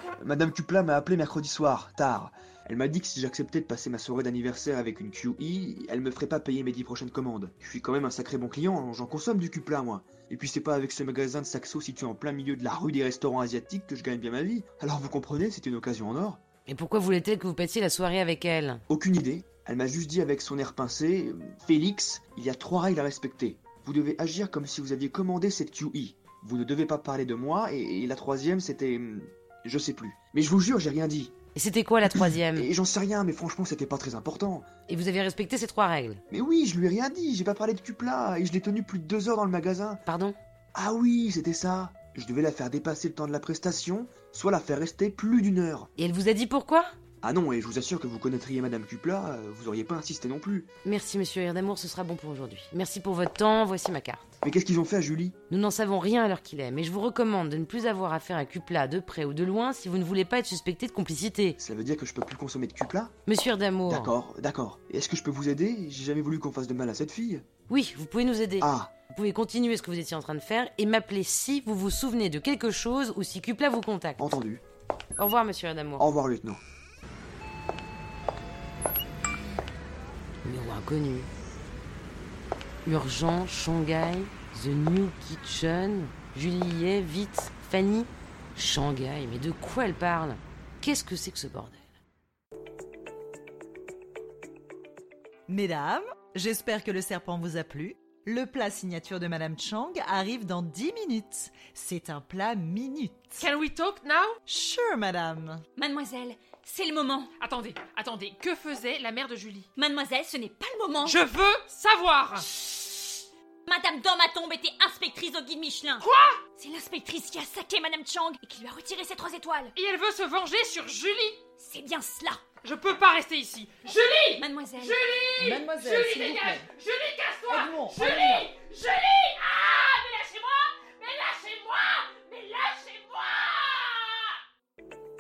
Madame Cupla m'a appelé mercredi soir, tard. Elle m'a dit que si j'acceptais de passer ma soirée d'anniversaire avec une QI, elle me ferait pas payer mes 10 prochaines commandes. Je suis quand même un sacré bon client, hein. j'en consomme du Cupla moi. Et puis c'est pas avec ce magasin de Saxo situé en plein milieu de la rue des restaurants asiatiques que je gagne bien ma vie. Alors vous comprenez, c'était une occasion en or. Et pourquoi voulait-elle que vous passiez la soirée avec elle Aucune idée. Elle m'a juste dit avec son air pincé, Félix, il y a trois règles à respecter. Vous devez agir comme si vous aviez commandé cette QI. Vous ne devez pas parler de moi, et, et la troisième c'était... hum, Je sais plus. Mais je vous jure, j'ai rien dit. Et c'était quoi la troisième Et j'en sais rien, mais franchement c'était pas très important. Et vous avez respecté ces trois règles Mais oui, je lui ai rien dit, j'ai pas parlé de cupla, et je l'ai tenu plus de deux heures dans le magasin. Pardon Ah oui, c'était ça. Je devais la faire dépasser le temps de la prestation, soit la faire rester plus d'une heure. Et elle vous a dit pourquoi Ah non, et je vous assure que vous connaîtriez Madame Cupla, euh, vous auriez pas insisté non plus. Merci, monsieur Erdamour, ce sera bon pour aujourd'hui. Merci pour votre temps, voici ma carte. Mais qu'est-ce qu'ils ont fait à Julie Nous n'en savons rien à l'heure qu'il est, mais je vous recommande de ne plus avoir affaire à Cupla de près ou de loin si vous ne voulez pas être suspecté de complicité. Cela veut dire que je peux plus consommer de cupla Monsieur Erdamour. D'accord, d'accord. Est-ce que je peux vous aider J'ai jamais voulu qu'on fasse de mal à cette fille. Oui, vous pouvez nous aider. Ah, Vous pouvez continuer ce que vous étiez en train de faire et m'appeler si vous vous souvenez de quelque chose ou si Cupla vous contacte. entendu. Au revoir, monsieur Erdamour. Au revoir, lieutenant. Numéro inconnu. Urgent, Shanghai, The New Kitchen, Juliet, vite, Fanny. Shanghai, mais de quoi elle parle Qu'est-ce que c'est que ce bordel Mesdames, j'espère que le serpent vous a plu. Le plat signature de Madame Chang arrive dans 10 minutes. C'est un plat minute. Can we talk now Sure, madame. Mademoiselle, c'est le moment. Attendez, attendez, que faisait la mère de Julie Mademoiselle, ce n'est pas le Oh. moment. Je veux savoir Madame dans ma tombe était inspectrice au guide Michelin. Quoi C'est l'inspectrice qui a saqué Madame Chang et qui lui a retiré ses trois étoiles. Et elle veut se venger sur Julie C'est bien cela. Je peux pas rester ici Julie Mademoiselle. Julie Mademoiselle, Julie, s'il vous dégage plaît. Julie, casse-toi Edmond, Julie Julie Ah Mais lâchez-moi Mais lâchez-moi Mais